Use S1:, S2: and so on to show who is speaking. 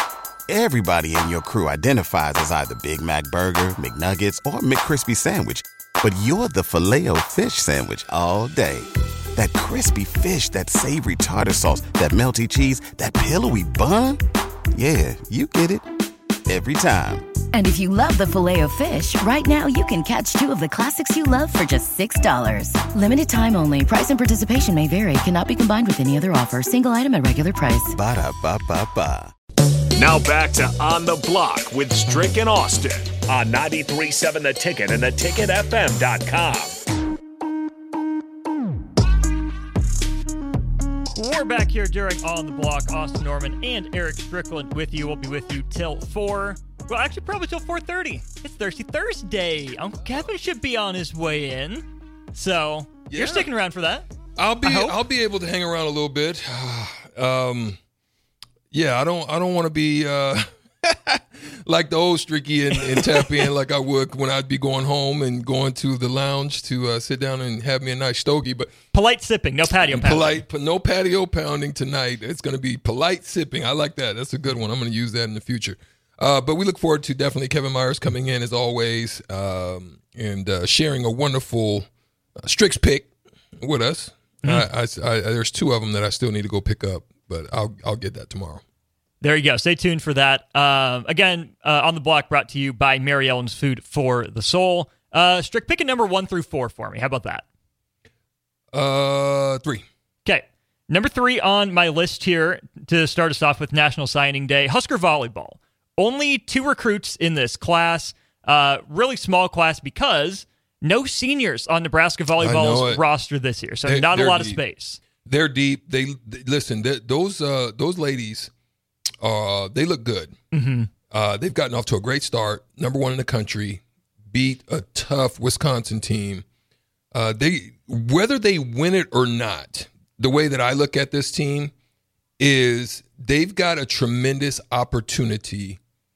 S1: Everybody in your crew identifies as either Big Mac Burger, McNuggets, or McCrispy Sandwich, but you're the filet o fish Sandwich all day. That crispy fish, that savory tartar sauce, that melty cheese, that pillowy bun. Yeah, you get it every time.
S2: And if you love the filet of fish, right now you can catch two of the classics you love for just $6. Limited time only. Price and participation may vary. Cannot be combined with any other offer. Single item at regular price.
S1: Ba da ba ba ba.
S3: Now back to On the Block with Strick and Austin on 93.7 The Ticket and theticketfm.com.
S4: We're back here during On the Block. Austin Norman and Eric Strickland with you. We'll be with you till 4. Well, actually, probably till 4.30. It's Thirsty Thursday. Uncle Kevin should be on his way in. So,
S5: Yeah.
S4: you're sticking around for that.
S5: I'll be
S4: I hope.
S5: I'll be able to hang around a little bit. um, yeah, I don't I don't want to be uh, like the old Stricky and, and tap in like I would when I'd be going home and going to the lounge to uh, sit down and have me a nice stogie. But
S4: Polite sipping, no patio pounding.
S5: polite, no patio pounding tonight. It's going to be polite sipping. I like that. That's a good one. I'm going to use that in the future. Uh, but we look forward to definitely Kevin Myers coming in as always um, and uh, sharing a wonderful uh, Strick's pick with us. I, I, I, there's two of them that I still need to go pick up, but I'll I'll get that tomorrow.
S4: There you go. Stay tuned for that. Um, again, uh, on the block brought to you by Mary Ellen's Food for the Soul. Uh, Strict, pick a number one through four for me. How about that?
S5: Uh, three.
S4: Okay. Number three on my list here to start us off with National Signing Day Husker Volleyball. Only two recruits in this class. Uh, really small class because no seniors on Nebraska Volleyball's roster this year. So
S5: They-
S4: not a lot of space.
S5: They're deep. They, they- listen. They, those uh those ladies, uh, they look good.
S4: Mm-hmm.
S5: Uh, they've gotten off to a great start. Number one in the country, beat a tough Wisconsin team. Uh, they whether they win it or not, the way that I look at this team is they've got a tremendous opportunity